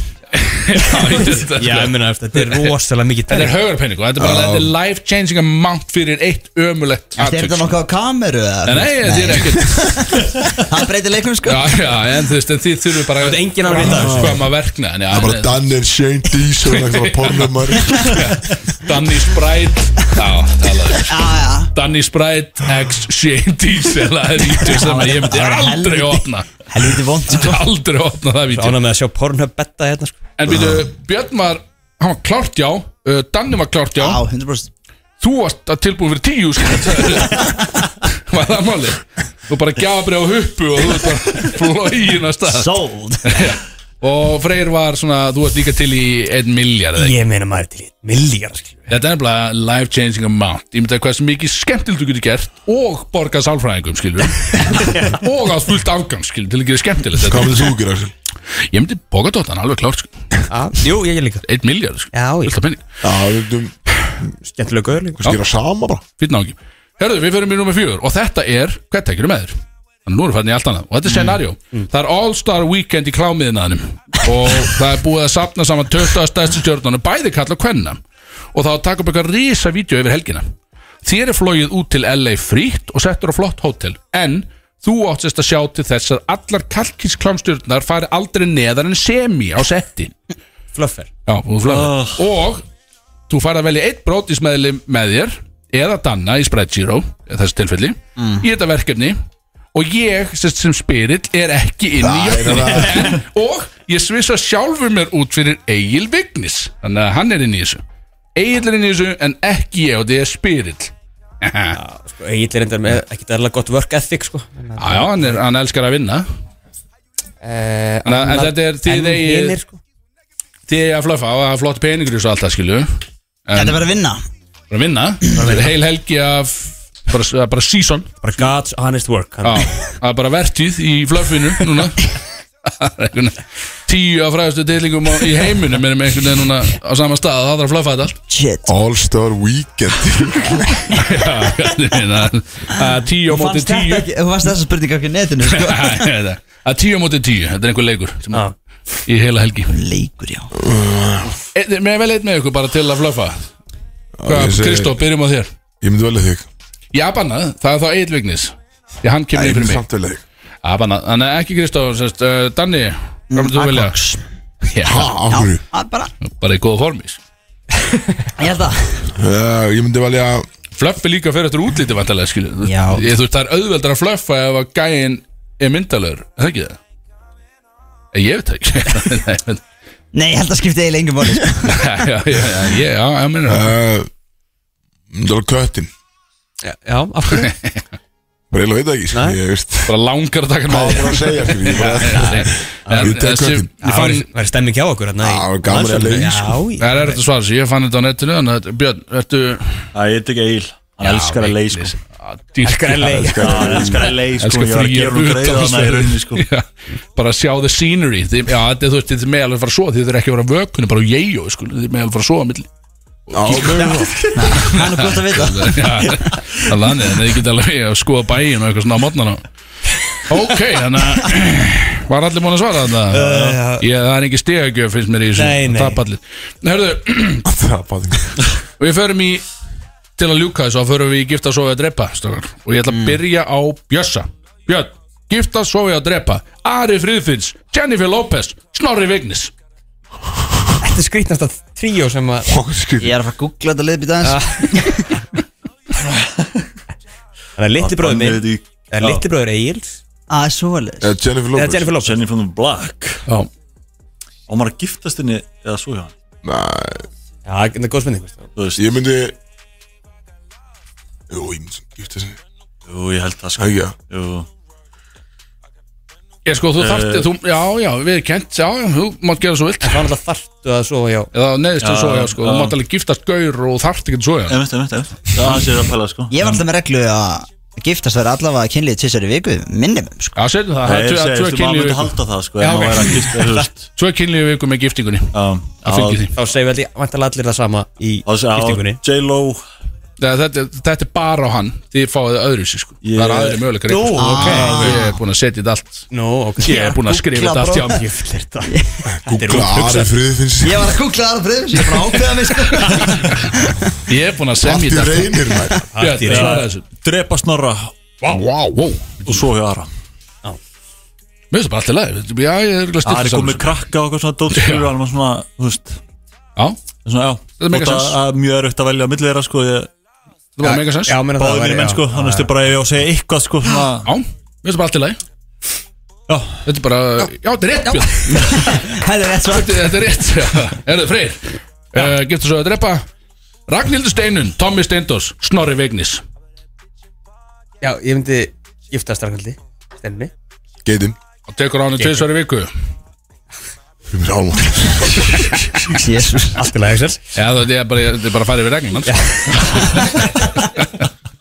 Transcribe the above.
Já, ég- þetta er- Já, ég meina, þetta er rosalega mikið Þetta er haugarpenning og þetta er bara þetta er life changing amount fyrir eitt ömulegt Er atvik þetta sko. nokkað á kameru? eða? Nei, nei, þetta er ekkert Hann breytir leiknum sko Já, já, en þú veist, en þið þurfum bara er enginn að vita þessu. Hvað maður verkna en, já, Það er bara en- Dan and Shane Diesel Það er bara pornum maður Danny Sprite Já, talaðu um. Já, já Danny Sprite X Shane Diesel Það er vítjum sem ég myndi Það er aldrei helviti- opna Helviti vond sko Aldrei opna það vítjum Ána með að sjá Pornhub betta hérna sko. En býtu, Björn var, hann var klárt já uh, Danni var klárt já Já, 100% Þú varst að tilbúið fyrir tíu skilur Var það máli? Þú bara gjafabrið á huppu og þú ert bara flógin að stað Sold Og Freyr var svona, þú varst líka til í 1 miljard eða ekki Ég meina maður er til í millígar Þetta er nefnilega life changing amount Ég myndi að hversu mikið skemmtild þú getur gert Og borgað sálfræðingum skilur Og átt fullt afgang skilur Til að gera skemmtilegt Sko- Hvað þetta myndir þú gera sko? Axel? Ég myndi boka dóttan alveg klárt sko. skilur Jú, ég er líka 1 miljard skilur Já, ég- sko. Fullt af penning Já, við myndum Skemmtilega gauður sko. líka kannski gera sama bara Fyrir náðum ekki Herðu, við fyrir mér nummer fjögur Og þetta er, hvað tekjur með þér? Þannig nú erum við farin í allt annað Og þetta er scenario Það er All Star Weekend í klámiðinaðinum Og það er búið að sapna saman 20 stærstu stjórnarnar Bæði kalla kvenna Og þá taka upp eitthvað risa vídeo yfir helgina Þér er flogið út til LA frítt Og settur á flott hótel En þú átt sérst að sjá til þess að Allar kalkins klámstjórnar fari aldrei neðar en semi á setti Fluffer Já, þú flöður Og þú fær að velja eitt brótismeðli með þér Eða Danna í Sprite Zero eða Þessi tilfelli Í þetta verkefni Og ég sem, sem spyrill er ekki inn í jöfnum Og ég svissa sjálfur mér út fyrir Egil Vignis Þannig að hann er inn í þessu Egil er inn í þessu en ekki ég og þetta er spyrill Já, sko, Egil er enda með ekkert erlega gott work ethic sko. já, hann, er, hann elskar að vinna eh, En en þetta er því þeir sko. Því að flöfa og að flott peningur í þessu alltaf skilju Þetta verður að vinna bara að vinna það er heil helgi af bara, það er bara season Bara God's honest work Já, hann. það er bara vertíð í flöffinu núna Það er einhvern veginn tíu af fræðustu deilingum á, í heiminum erum einhvern veginn núna á sama stað það þarf að flöffa þetta allt. Shit All Star Weekend Já, hvernig minna, að tíu á móti Þú fannst þetta tíu ekki Þú fannst þessa spurning ekki á netinu sko Æ, að tíu á móti tíu, þetta er einhver leikur sem Já. í heila helgi Leikur, já e, með vel eitt með ykkur bara til að flöffa ég segi- Kristó, byrjum á þér Ég myndi velja þig Já, bannað, það er þá eitlugnis Því hann Nei, kemur Ég yfir myndi mig samt velja þig Já, bara, þannig að ekki Kristóf, sérst, uh, Danni, Mm, hvað myndir þú vilja? Akox. Já, Ha, af hverju? Að Bara, bara í sko. góða formis. ég held að Já, Eh, Ég myndi velja Flöffi líka fyrir eftir útliti vantarlega, skilju. Já. Ég, þú veist, það er auðveldar að flöffa ef að gæin er myndalögur, er það ekki það? Eh, Ég veit það ekki. Nei, men- Nei, ég held að skipti eiginlega engum bóli sko. já, já, já, já, já, ég Eh, meina það. uh, Myndi velja köttin Já, af hverju? Bara eiginlega veit það ekki sko. Nei. Ég veist bara langar að taka hann Hvað var með bara að segja sko. Ég bara En Ég tek þessi- köttinn. ég Það fann- væri væri stemming hjá okkur þarna í- Já, gaman að leið, sko. Já, Það er þetta svar sem ég fann þetta á netinu Þannig að Björn, ertu Það er ekki eil Hann elskar að leið sko Elskar að leið Já, Hann elskar að leið sko Ég var að gera hún greið hann að rauninni sko Bara sjá the scenery Þið- Já, þetta er þú veist, þið er meðalveg að fara að sofa Þið þurfa ekki að vera á vökunni, bara á jeju sko. Þið er meðalveg að fara að sofa á milli Það er nú gott að vita Já, Það er þannig, þannig að þið geta alveg að skoða bæin og eitthvað svona á mótnana Ok, þannig að Var allir búin að svara þetta? Ég, það er ekki stegagjöf finnst mér í Nei, þessu nei. tapallir Hörðu, Tapað við förum í til að ljúka þessu, þá förum við í gifta, sofa og drepa stókar. og ég ætla að byrja á Bjössa Björn, gifta, sofa og drepa Ari Friðfinns, Jennifer Lopez Snorri Vignis Þetta er skrítnasta tríó sem að Fokkskrið Ég er að fara að googla þetta leiðbýta aðeins Ah. Það er litli bróður minn Hann er í- Það er litli bróður Egil's Það er svo leiðis Jennifer Eða Lopez Jennifer Lopez Jenny from the Black Já, Og maður að giftast henni eða svo hjá hann Nei Já, það er góð spurning sko. veist. Þú veist, Ég myndi Jú, ég myndi Gifta sig jú, ég held það Það sko ekki að Jú, ég sko, þú þarft þú, Já, já, við erum kent, já, já, þú mátt gera svo vilt Það var náttúrulega þartu að sofa hjá eða neðist að Já, soja sko, þú já. mátt alveg giftast gaur og þarft ekki að soja einmitt, einmitt, einmitt Það hans er að pæla sko Ég var alltaf með reglu að giftast vera allavega kynlið tísar í viku Minnum, sko Já, setjum það, það Ég er segi, tvö veistu, maður kynlíu myndi viku halda það sko Já, En ok. maður er að gifta, þú veist tvö kynlíu viku með giftingunni að fylgja því Þá segir við held ég vantarlega allir það sama í giftingunni J. Lo Þegar þetta, þetta er bara á hann þið fáið öðru sér sko Ég- það er aðri möguleikar Nú, einhvers staðar. ok. Ah. ég er búin að setja þetta allt Nú, ok ég er búin að skrifa þetta allt hjá mig Ég flir það Gúgla Ari Friðfinns Ég var að googla það að breyðum Ég er bara að ákveða mig, sko ég er búin að Allt semja í þetta allt. reynir mær Björn, Allt í svara þessu Drepa snorra wow, wow. og svo hjá Ara mér finnst það bara allt í lagi já, ég er örugglega að Það er stilla komið með saman krakka og eitthvað svona dótskjur og hann var svona, þú veist já, svona, já, Þetta er mega Þótt að- sens. að mjög erögt að velja að milli þeirra sko, ég það var mega sens Já, já, meina það báði mínu væri- menn sko, já, þannig að bara ef ég á að segja eitthvað sko, svona, mér finnst það bara allt í lagi já, þetta er bara, já, þetta er rétt Björn Það er rétt svar Þetta, þetta er rétt Er það freyr? Uh, Giftur svo að drepa Ragnhildur Steinun, Tommy Steindors, Snorri Vignis Já, ég myndi gifta starfkvöldi Stemmi Geitin Og tekur á hann tveis í viku Fyrir mér álum Jésus Allt í lagi, Axel Já, þetta er bara, þetta er bara að fara yfir reglunum